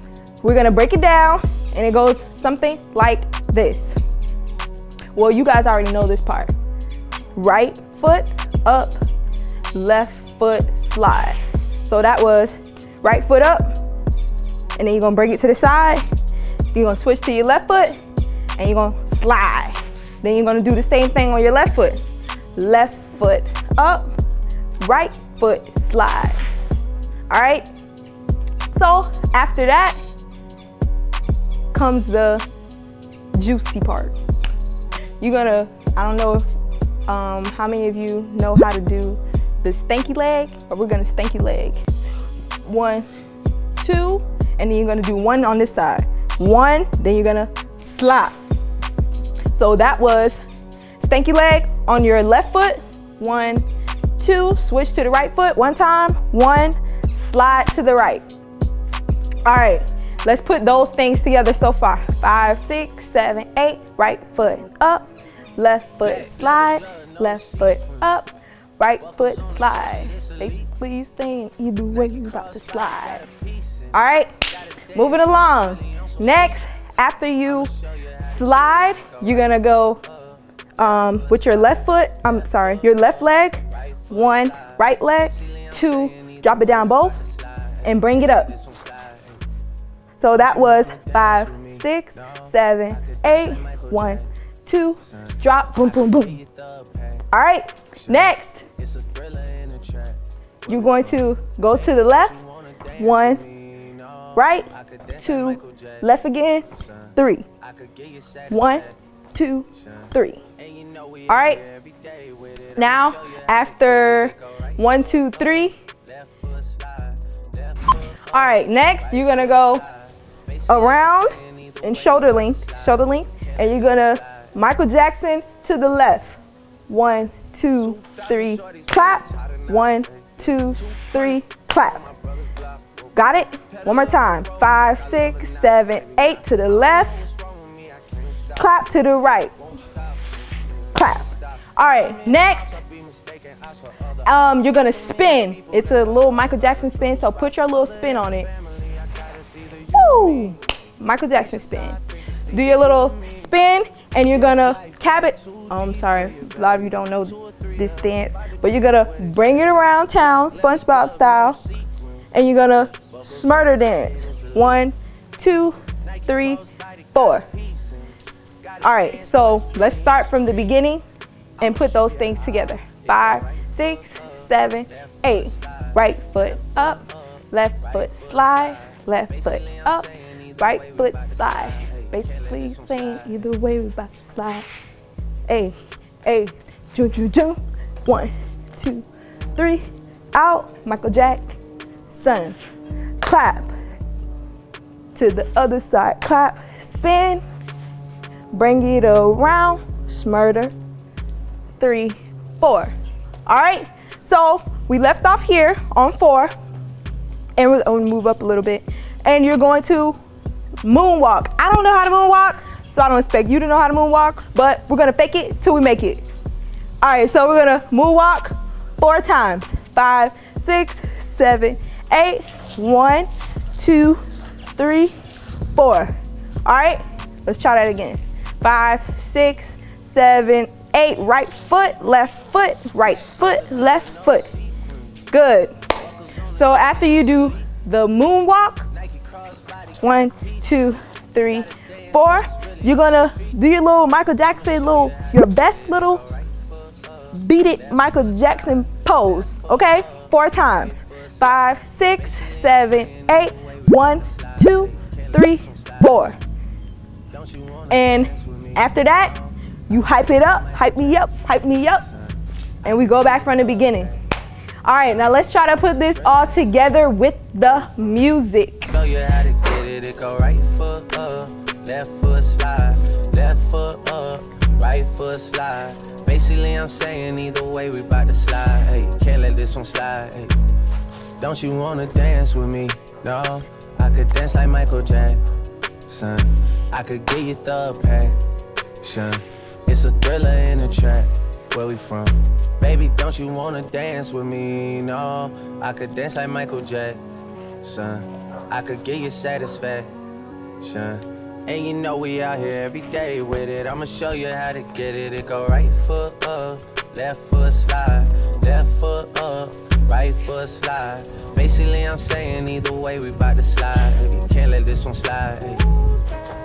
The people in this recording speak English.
we're gonna break it down and it goes something like this. Well, you guys already know this part. Right foot up, left foot slide. So that was right foot up, and then you're gonna bring it to the side. You're gonna switch to your left foot, and you're gonna slide. Then you're gonna do the same thing on your left foot. Left foot up, right foot slide. All right? So after that comes the juicy part. You're gonna, I don't know if, um, how many of you know how to do the stanky leg, or we're gonna stanky leg. One, two, and then you're gonna do one on this side. One, then you're gonna slap. So that was stanky leg on your left foot. One, two, switch to the right foot one time. One, slide to the right. All right, let's put those things together so far. Five, six, seven, eight, right foot up, left foot slide, left foot up, right foot slide. Basically saying either way you about to slide. All right, moving along. Next, after you slide, you're gonna go um, with your left foot, I'm sorry, your left leg, one, right leg, two, drop it down both, and bring it up. So that was five, six, seven, eight, one, two, drop, boom, boom, boom. All right, next, you're going to go to the left, one, right, two, left again, three. One, two, three. All right, now after one, two, three. All right, next you're gonna go around and shoulder length, shoulder length, and you're gonna Michael Jackson to the left. One, two, three, clap. One, two, three, clap. Got it? One more time. Five, six, seven, eight to the left. Clap to the right. Clap. All right, next, um, you're gonna spin. It's a little Michael Jackson spin, so put your little spin on it. Woo! Michael Jackson spin. Do your little spin, and you're gonna cap it. Oh, I'm sorry, a lot of you don't know this dance, but you're gonna bring it around town, SpongeBob style, and you're gonna smurder dance. One, two, three, four. All right, so let's start from the beginning and put those things together. Five, six, seven, eight. Right foot up, left foot slide, left foot up, right foot slide. Basically saying either way we about to slide. A, A, jump, jump, jump. One, two, three, out. Michael Jack, son. Clap. To the other side, clap, spin. Bring it around, smurder. Three, four. All right, so we left off here on four, and we're gonna move up a little bit. And you're going to moonwalk. I don't know how to moonwalk, so I don't expect you to know how to moonwalk, but we're gonna fake it till we make it. All right, so we're gonna moonwalk four times. Five, six, seven, eight. One, two, three, four. All right, let's try that again. Five, six, seven, eight. Right foot, left foot, right foot, left foot. Good. So after you do the moonwalk, one, two, three, four, you're gonna do your little Michael Jackson, little, your best little beat it Michael Jackson pose, okay? Four times. Five, six, seven, eight. One, two, three, four. And after that, you hype it up, hype me up, hype me up, and we go back from the beginning. All right, now let's try to put this all together with the music. It, go right foot up, left foot slide, left foot up, right foot slide. Basically, I'm saying either way, we bout to slide. Hey, can't let this one slide. Hey. don't you wanna dance with me? No, I could dance like Michael Jackson. I could get you the passion. It's a thriller in a track. Where we from? Baby, don't you wanna dance with me? No, I could dance like Michael Jackson. I could get you satisfaction. And you know we out here every day with it. I'ma show you how to get it. It go right foot up, left foot slide, left foot up, right foot slide. Basically, I'm saying either way we bout to slide. You can't let this one slide.